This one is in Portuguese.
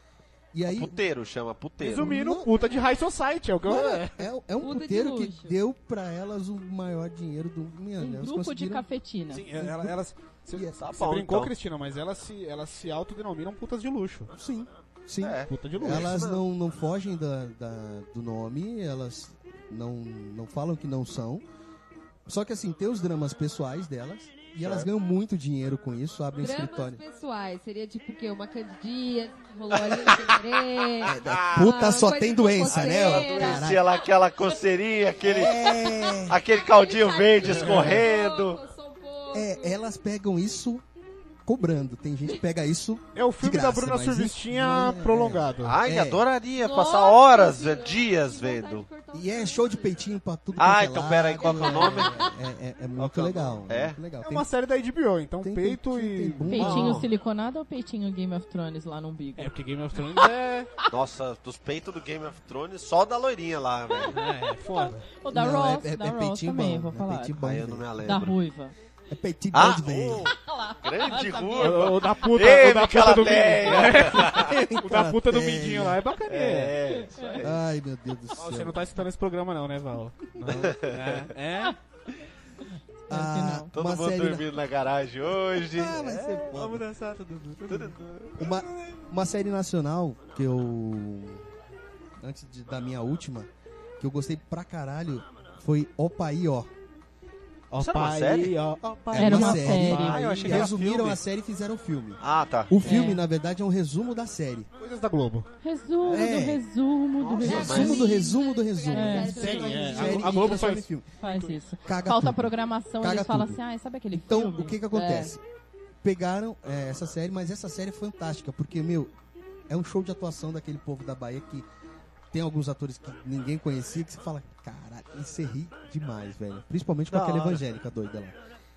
E aí. Puteiro chama, puteiro. Resumindo, Não. puta de High Society. É o que eu... mano, é, é um Puta de puteiro que luxo. deu pra elas o maior dinheiro do. Mano, Um elas grupo de conseguiram- cafetina. Sim, é, ela- elas... Você, Tá você bom, brincou, então. Cristina, mas elas se, elas se autodenominam putas de luxo. Sim, sim. É. Puta de luxo. né? Elas não, não fogem da, da- do nome, elas não, não falam que não são. Só que assim, tem os dramas pessoais delas. E elas ganham muito dinheiro com isso, abrem Dramas escritório. pessoais. Seria tipo o quê? Uma candidia que rolou ali sem querer. Puta só Ah, coisa tem de doença, né? fofoqueira. Caralho. Tinha lá aquela coceirinha, aquele, É, aquele caldinho Ai, verde sou um escorrendo. pouco, sou um pouco. é, elas pegam isso cobrando. Tem gente que pega isso. É o filme De graça, da Bruna mas isso Survistinha não é- prolongado. Ai, É. adoraria Nossa passar horas, senhora, dias que assim, vontade de vendo. cortar um o E é cabelo. show de peitinho pra tudo. Ah, quanto é então lado, pera aí, qual que é o nome? É, é- é muito que é o legal. nome? É? muito legal. É Tem- uma série da HBO, então tem- peito tem- e... tem bunda. Peitinho Não. siliconado ou peitinho Game of Thrones lá no umbigo? É, porque Game of Thrones é... Nossa, dos peitos do Game of Thrones, só da loirinha lá, velho. É, é foda. Ou da Não, é, Ross, da Ross também, bom, vou é falar. peitinho bom, Aí eu não me velho. lembro. Da ruiva. É peitinho Ah, bom, velho. o- Grande Ruiva. O, o da puta, Ei, o da puta do Micalateia! Mindinho. O da puta do Mindinho lá. É bacaninha. É, isso aí. Ai, meu Deus do Ah, Ó, Você não céu. tá escutando esse programa não, né, Val? Não. É? é? Ah, tá Todo uma né? mundo É, série... dormindo na garagem hoje. Ah, vai ser foda. Vamos dançar tudo. tudo. Uma, uma série nacional que eu. Antes de- da minha última, que eu gostei pra caralho, foi Opaí, ó. Isso era uma série? ó. ó, pai, Era ó, uma pai. série. Ah, eu achei que era Resumiram filme. a série e fizeram o filme. Ah, tá. Uh, O filme, É. na verdade, é um resumo da série. Coisas da Globo. Resumo É. do resumo do Nossa, resumo. Resumo do resumo do resumo. É. É, a- Série a Globo e faz- transforma em filme. Faz isso. Caga Falta tudo. programação, Caga eles falam tudo. assim, ah, sabe aquele Então, filme? o que que acontece? Pegaram é, essa série, mas essa série é fantástica, porque, meu, é um show de atuação daquele povo da Bahia que tem alguns atores que ninguém conhecia, que você fala, caralho, e você ri demais, velho. Principalmente com Da aquela hora. evangélica doida lá.